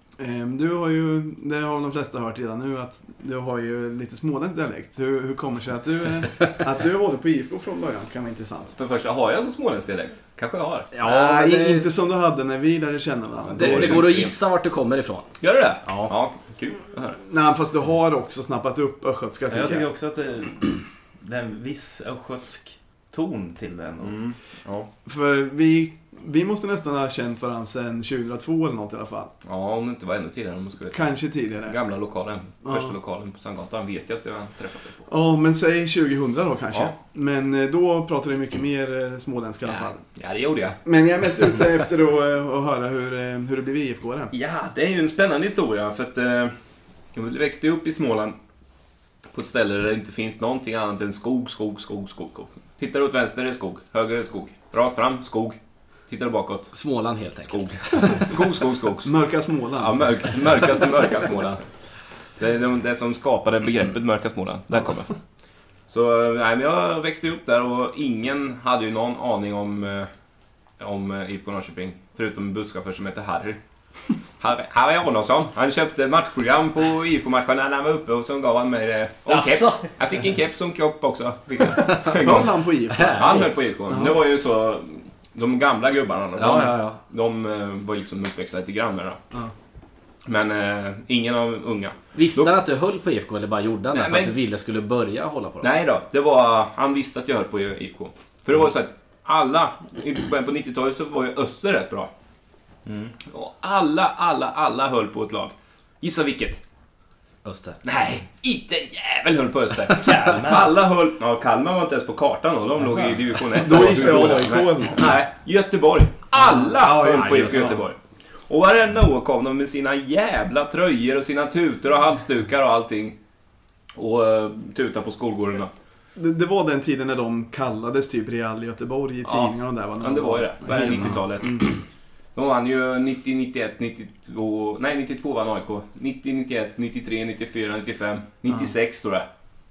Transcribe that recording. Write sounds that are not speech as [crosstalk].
Eh, du har ju, det har de flesta hört redan nu, att du har ju lite småländsk dialekt. Hur, hur kommer det sig att du, [laughs] att du håller på IFK från början? kan vara intressant. För det första, har jag så småländsk dialekt? Kanske jag har. Ja, Nej, det, inte som du hade när vi lärde känna varandra. det, det går att gissa vart du kommer ifrån. Gör det det? Ja. Ja, kul. Nej, fast du har också snappat upp östgötska Jag tycker tycker jag. också att det, det är en viss östgötsk ton till den. Och, Mm. ja. För vi, vi måste nästan ha känt varandra sedan 2002 eller något i alla fall. Ja, om det inte var ännu tidigare. Om skulle Kanske tidigare. Gamla lokalen. Ja. Första lokalen på Sandgatan vet jag att jag har träffat dig på. Ja, men säg 2000 då kanske. Ja. Men eh, då pratar du mycket mer eh, småländska i alla fall. Ja, det gjorde jag. Men jag är mest ute efter att, eh, att höra hur, hur det blev IFK -are. Ja, det är ju en spännande historia för att jag växte upp i Småland på ett ställe där det inte finns någonting annat än skog, skog, skog, skog. skog. Tittar du åt vänster är det skog, höger är det skog. Rakt fram, skog. Tittar du bakåt, Småland helt enkelt. skog. [laughs] Skog, skog, skog. Mörka Småland. Ja, mörk, mörkaste mörka Småland. Det är det, det som skapade begreppet mörka Småland. Där kommer jag. Så eh, nej, men jag växte upp där och ingen hade ju någon aning om, eh, om eh, IFK Norrköping. Förutom en busschaufför som heter Harry. Harry, Harry Aronsson. Han köpte matchprogram på IFK-matcherna när han var uppe och så gav han mig det. Och en Jaså? keps. Jag fick en keps som kopp också. [laughs] Höll han på IFK? Han höll på IFK. Det var ju så... De gamla gubbarna, de, Ja, ja, ja. de eh, var liksom uppväxta lite grann med det. Ja. Men eh, ingen av unga. Visste Då- han att du höll på IFK eller bara gjorde han det Nej, för att men- du ville skulle börja hålla på dem? Nej då, det var... Han visste att jag höll på IFK. För det var så att alla, i början på 90-talet så var ju Öster rätt bra. Och alla, alla, alla höll på ett lag. Gissa vilket? Öster. Nej, inte en jävel höll på Öster. [laughs] Kalmar. Alla höll... Ja, Kalmar var inte ens på kartan då. De låg i division 1. Då gissar jag AIK. Nej, Göteborg. Alla Ja, höll på IFK. Göteborg. Och varenda år kom de med sina jävla tröjor och sina tutor och halsdukar och allting. Och uh, tuta på skolgårdarna. Det, det var den tiden när de kallades typ Real Göteborg i Ja. tidningarna och där. Va? Ja, de det var ju det. Början av helt- 90-talet. Mm. De vann ju 90, 91, 92... Nej, 92 vann AIK. 90, 91, 93, 94, 95, 96 tror jag.